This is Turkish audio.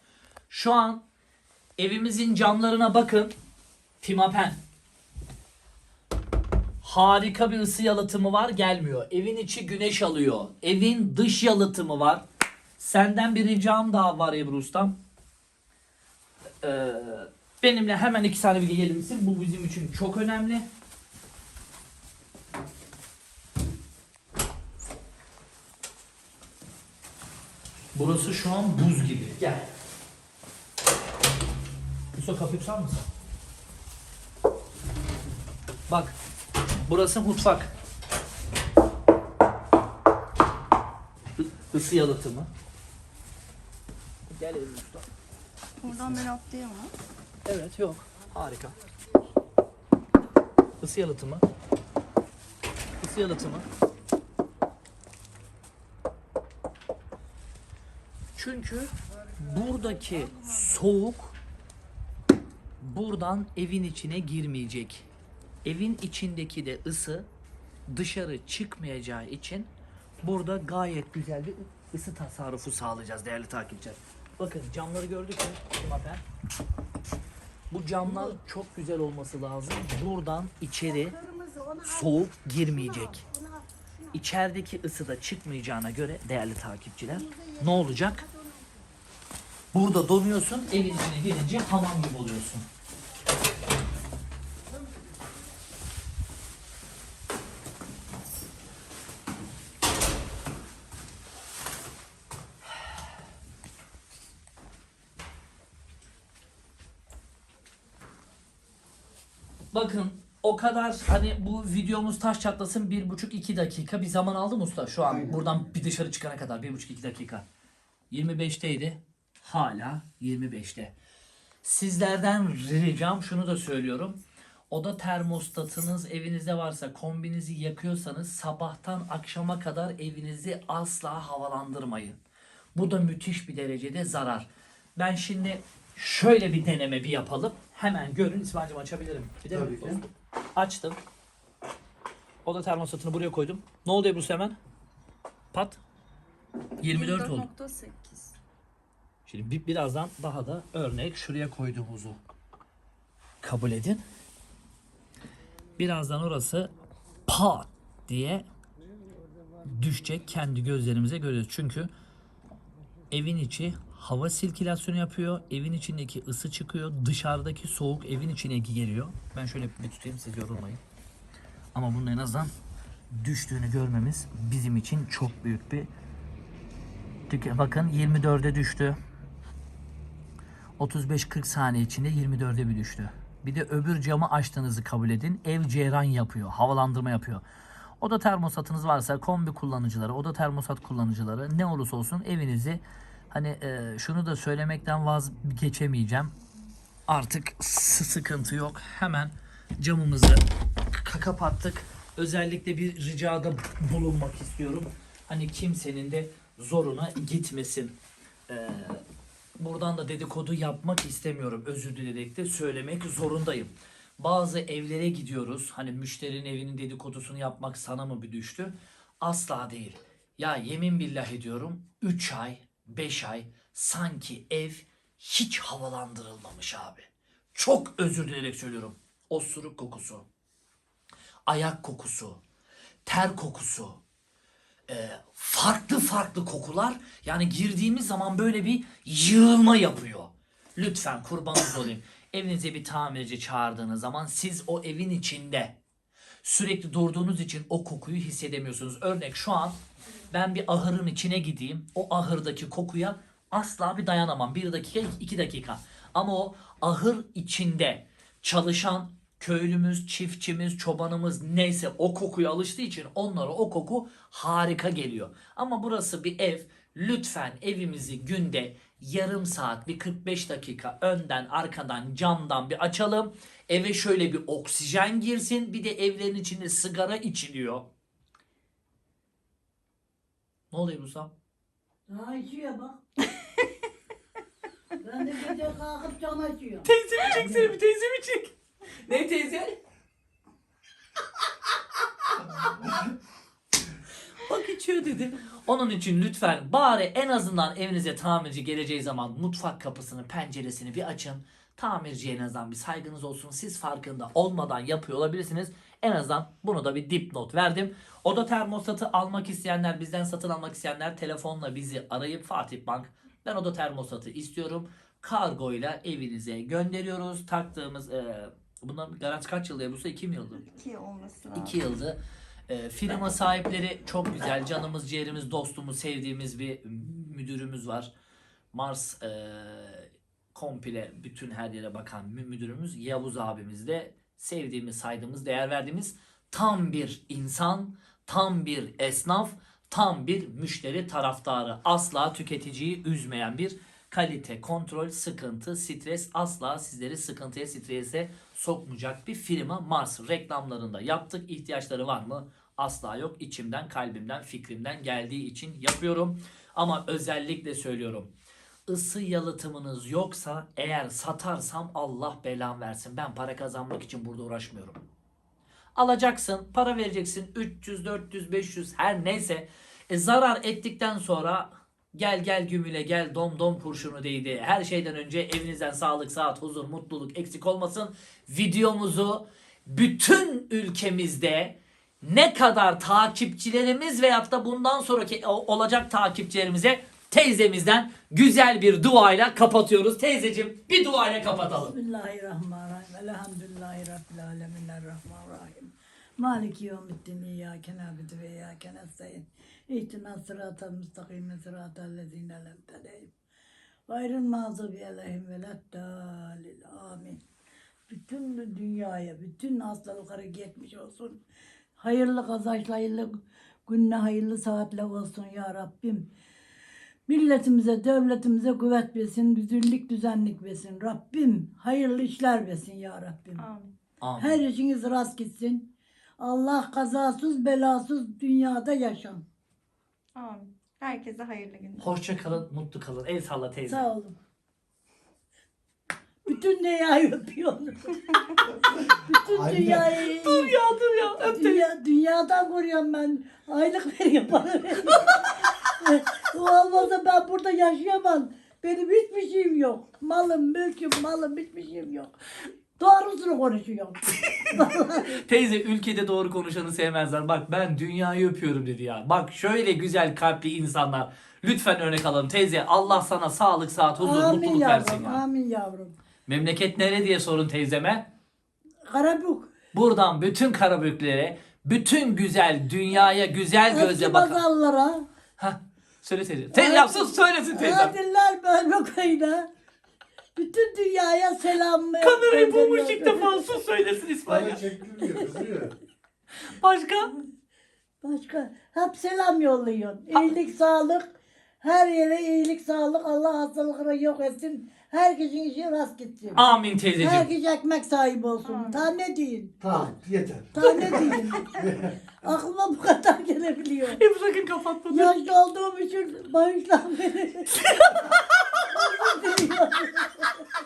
Şu an evimizin camlarına bakın. Timapen. Harika bir ısı yalıtımı var gelmiyor. Evin içi güneş alıyor. Evin dış yalıtımı var. Senden bir ricam daha var Ebru. Ee, benimle hemen iki saniye bir gelir misin? Bu bizim için çok önemli. Burası şu an buz gibi. Gel. Yusuf kapıyı tutar mısın? Bak. Burası mutfak. Isı yalıtımı. Gel Ebru Usta. Buradan böyle atlayamam. Evet yok. Harika. Isı yalıtımı. Isı yalıtımı. Çünkü buradaki soğuk buradan evin içine girmeyecek. Evin içindeki de ısı dışarı çıkmayacağı için burada gayet güzel bir ısı tasarrufu sağlayacağız değerli takipçiler. Bakın camları gördük mü? Bu camlar çok güzel olması lazım. Buradan içeri soğuk girmeyecek. İçerideki ısı da çıkmayacağına göre değerli takipçiler ne olacak? Burada donuyorsun, evin içine girince hamam gibi oluyorsun. Bakın o kadar hani bu videomuz taş çatlasın bir buçuk iki dakika bir zaman aldı mı usta şu an Aynen. buradan bir dışarı çıkana kadar bir buçuk iki dakika. 25'teydi hala 25'te. Sizlerden ricam şunu da söylüyorum. Oda termostatınız evinizde varsa kombinizi yakıyorsanız sabahtan akşama kadar evinizi asla havalandırmayın. Bu da müthiş bir derecede zarar. Ben şimdi şöyle bir deneme bir yapalım. Hemen görün İsmail'cim açabilirim. Bir de Tabii ki. Açtım. Oda termostatını buraya koydum. Ne oldu Ebru hemen? Pat. 24 oldu. 24.8. Şimdi bir, birazdan daha da örnek şuraya koyduğumuzu kabul edin. Birazdan orası pat diye düşecek kendi gözlerimize görüyoruz. Çünkü evin içi hava sirkülasyonu yapıyor. Evin içindeki ısı çıkıyor. Dışarıdaki soğuk evin içine geliyor. Ben şöyle bir tutayım siz yorulmayın. Ama bunun en azından düştüğünü görmemiz bizim için çok büyük bir Tüke- Bakın 24'e düştü. 35-40 saniye içinde 24'e bir düştü. Bir de öbür camı açtığınızı kabul edin. Ev ceyran yapıyor. Havalandırma yapıyor. Oda termosatınız varsa kombi kullanıcıları, oda termosat kullanıcıları ne olursa olsun evinizi hani e, şunu da söylemekten vazgeçemeyeceğim. Artık sı- sıkıntı yok. Hemen camımızı kapattık. Özellikle bir ricada bulunmak istiyorum. Hani kimsenin de zoruna gitmesin. Ee, buradan da dedikodu yapmak istemiyorum. Özür dileyerek de söylemek zorundayım. Bazı evlere gidiyoruz. Hani müşterinin evinin dedikodusunu yapmak sana mı bir düştü? Asla değil. Ya yemin billah ediyorum 3 ay, 5 ay sanki ev hiç havalandırılmamış abi. Çok özür dileyerek söylüyorum. Osuruk kokusu, ayak kokusu, ter kokusu, e, farklı farklı kokular yani girdiğimiz zaman böyle bir yığılma yapıyor. Lütfen kurbanınız olayım. Evinize bir tamirci çağırdığınız zaman siz o evin içinde sürekli durduğunuz için o kokuyu hissedemiyorsunuz. Örnek şu an ben bir ahırın içine gideyim. O ahırdaki kokuya asla bir dayanamam. Bir dakika, iki dakika. Ama o ahır içinde çalışan köylümüz, çiftçimiz, çobanımız neyse o kokuya alıştığı için onlara o koku harika geliyor. Ama burası bir ev. Lütfen evimizi günde yarım saat bir 45 dakika önden arkadan camdan bir açalım. Eve şöyle bir oksijen girsin. Bir de evlerin içinde sigara içiliyor. Ne oluyor Musa? Ha içiyor bak. ben de gece kalkıp cam açıyorum. Teyzemi çeksene bir teyzemi çek. Ne teyze? Bak içiyor dedi. Onun için lütfen bari en azından evinize tamirci geleceği zaman mutfak kapısını, penceresini bir açın. Tamirciye en azından bir saygınız olsun. Siz farkında olmadan yapıyor olabilirsiniz. En azından bunu da bir dipnot verdim. Oda termostatı almak isteyenler, bizden satın almak isteyenler telefonla bizi arayıp Fatih Bank ben oda termostatı istiyorum. Kargo ile evinize gönderiyoruz. Taktığımız e, bunların garanti kaç yılda yapılsa 2 mi yıldır? 2 olması lazım. 2 yıldı. E, firma sahipleri çok güzel. Canımız, ciğerimiz, dostumuz, sevdiğimiz bir müdürümüz var. Mars e, komple bütün her yere bakan mü- müdürümüz Yavuz abimiz de sevdiğimiz, saydığımız, değer verdiğimiz tam bir insan, tam bir esnaf, tam bir müşteri taraftarı. Asla tüketiciyi üzmeyen bir kalite, kontrol, sıkıntı, stres asla sizleri sıkıntıya, strese sokmayacak bir firma Mars reklamlarında yaptık. İhtiyaçları var mı? Asla yok. İçimden, kalbimden, fikrimden geldiği için yapıyorum. Ama özellikle söylüyorum. Isı yalıtımınız yoksa eğer satarsam Allah belam versin. Ben para kazanmak için burada uğraşmıyorum. Alacaksın, para vereceksin 300, 400, 500 her neyse. E, zarar ettikten sonra Gel gel gümüle gel dom dom kurşunu değdi. Her şeyden önce evinizden sağlık, saat, huzur, mutluluk eksik olmasın. Videomuzu bütün ülkemizde ne kadar takipçilerimiz veyahut da bundan sonraki olacak takipçilerimize teyzemizden güzel bir duayla kapatıyoruz. Teyzeciğim bir duayla kapatalım. Bismillahirrahmanirrahim. Elhamdülillahi Rabbil alemin. Errahmanirrahim. Maliki yevmiddin. İyyâke nâbidu ve iyyâke nestaîn. İhtina sıratal müstakîme sıratal lezîne lem tedeyim. Mağzubi aleyhim ve leddâlil. Amin. Bütün dünyaya, bütün hastalıklara geçmiş olsun. Hayırlı kazançlı, hayırlı günle, hayırlı saatle olsun ya Rabbim. Milletimize, devletimize kuvvet versin, güzellik, düzenlik versin. Rabbim hayırlı işler versin ya Rabbim. Amin. Amin. Her işiniz rast gitsin. Allah kazasız belasız dünyada yaşam. Amin. Herkese hayırlı günler. Hoşça kalın, mutlu kalın. El salla teyze. Sağ olun. Bütün dünyayı öpüyorum. Bütün Anne. dünyayı... Dur ya dur ya öp. Dünya, dünyadan koruyorum ben. Aylık veriyorum bana. o olmasa ben burada yaşayamam. Benim hiçbir şeyim yok. Malım, mülküm, malım hiçbir şeyim yok. Doğrusunu konuşuyorum. Teyze ülkede doğru konuşanı sevmezler. Bak ben dünyayı öpüyorum dedi ya. Bak şöyle güzel kalpli insanlar. Lütfen örnek alalım. Teyze Allah sana sağlık, saat, huzur, amin mutluluk versin yavrum, ya. amin yavrum. Memleket nere diye sorun teyzeme. Karabük. Buradan bütün Karabüklere, bütün güzel dünyaya güzel gözle Eski bakan. pazarlara. Hah, söyle teyze. Teyze yapsın söylesin teyzem. Adiller böyle kayına. Bütün dünyaya selam. Kamerayı bulmuş ilk defa sus söylesin İsmail. Bana çektirmiyor, kızıyor. Başka? Başka hep selam yolluyorsun. İyilik, sağlık. Her yere iyilik, sağlık. Allah hastalıkları yok etsin. Herkesin işi rast gitsin. Amin teyzeciğim. Herkes ekmek sahibi olsun. Amin. Ta ne deyin? Tamam, yeter. Ta ne deyin? Aklıma bu kadar gelebiliyor. Hep sakın kapatma. Yaşlı olduğum için bağışlan beni.